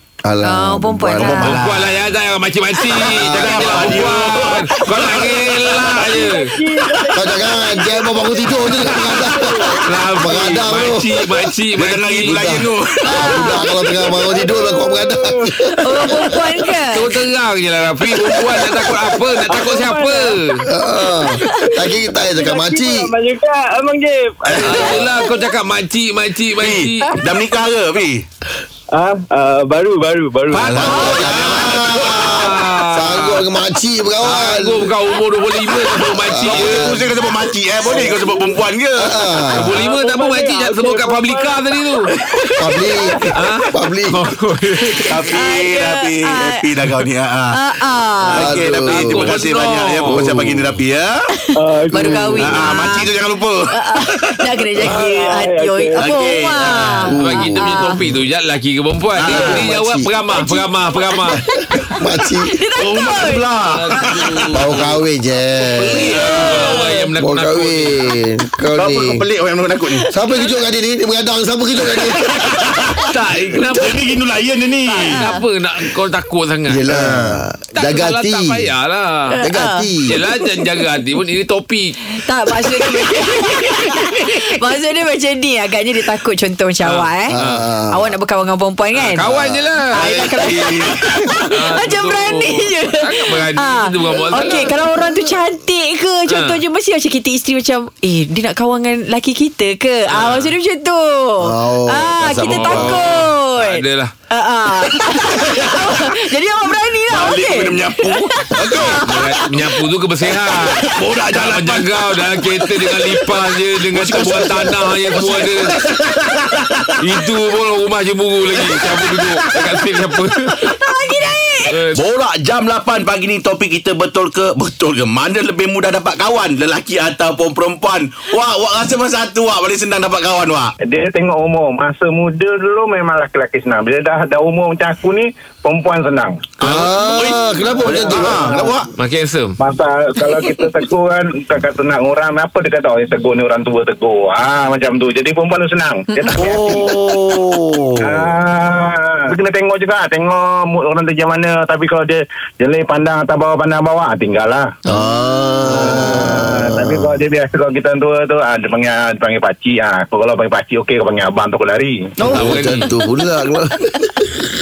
Ah, Alah. perempuan lah. perempuan Perempuan lah yang ada yang macam-macam. Jangan apa lah dia. perempuan. Kau nak gelak je. Kau jangan Dia mau bangun tidur je Dekat pengadap Kenapa? Mengadap tu Lah, Makcik, makcik, Dia tengah lagi makcik. pelayan tu. Ah, Budak kalau tengah bangun tidur Lah kau mengadap Orang perempuan ke? Terus terang je lah Rafi Perempuan nak takut apa Nak takut siapa lah. Ah. Tak kira tak payah cakap makcik Ramah juga Abang Jeb ah, Yelah kau cakap makcik Makcik Pi, Makcik dah menikah ke, Pi? ah, ah, Baru baru baru Ah. Sanggup dengan makcik berkawan Aku bukan umur 25 Tak sebut makcik je Kau mesti kau sebut makcik eh. Boleh kau sebut perempuan ke? Ah, 25 tak apa makcik Jangan sebut kat publica tadi tu Public Ah. Public Rafi, Rafi, Rafi dah kau ni. Ah. Ah, ah. Okey, Aduh. Rafi, terima kasih Bodoh. banyak ya perkongsian pagi ni Rafi ya. Ah, Baru kahwin. Ah, Ah. makcik tu jangan lupa. Nak kena jaga hati okey. orang. Apa Okey. Umar? Sebab kita punya topik tu Jat lelaki ke perempuan Dia, dia jawab Ah, makcik. peramah Peramah Peramah Makcik Rumah sebelah. Baru kahwin je Orang yang Baru eh, menakut-nakut kahwin Kau Kau apa kau ni pelik orang yang menakut ni? Siapa yang kejut kat dia ni Dia mengadang Siapa kejut kat dia Tak eh, kenapa Dia ni ginu layan dia ni. Kenapa nak kau takut sangat Yelah tak, Jaga kalau hati Tak payahlah Jaga hati Yelah jangan jaga hati pun Ini topik Tak maksud dia Maksud dia macam ni Agaknya dia takut Contoh macam awak eh ah. Awak nak berkawan dengan perempuan kan Kawan je lah Macam betul. berani je Ah, Sangat berani. Kita bukan Ah. buat Okey salah. Kalau orang tu cantik ke Contohnya mesti macam kita isteri macam Eh dia nak kawan dengan lelaki kita ke ah. Maksud dia macam tu Oh, ah, dasar Kita perempuan. takut Tak adalah Ah, ah. Jadi awak berani lah Balik okey. kena menyapu. Okey. Menyapu tu kebersihan Borak jalan Jalan jagau Dalam kereta dengan lipas je Dengan kebuan tanah yang semua ada Itu pun rumah cemburu lagi Siapa duduk Dekat seat siapa Eh, Borak jam 8 pagi ni topik kita betul ke? Betul ke? Mana lebih mudah dapat kawan? Lelaki ataupun perempuan? Wah, wah rasa masa tu wah paling senang dapat kawan wah. Dia tengok umur Masa muda dulu Memang lelaki-lelaki senang Bila dah, dah umur macam aku ni Perempuan senang Ah, Kenapa macam tu Ha, kenapa wak? Makin handsome Masa kalau kita tegur kan Tak kata nak orang Apa dia kata Oh yang tegur ni orang tua tegur ah, Macam tu Jadi perempuan tu senang Dia tak Oh. Ah, dia kena tengok juga Tengok mood orang tu macam mana Tapi kalau dia Jelek pandang atas bawah Pandang bawah ah, Tinggal lah ah, Tapi kalau dia biasa Kalau kita orang tua tu ah, Dia panggil, dia panggil pakcik ah. Kalau panggil pakcik Okey kau panggil abang tu aku lari Tahu kan Oh, Macam ni? tu pula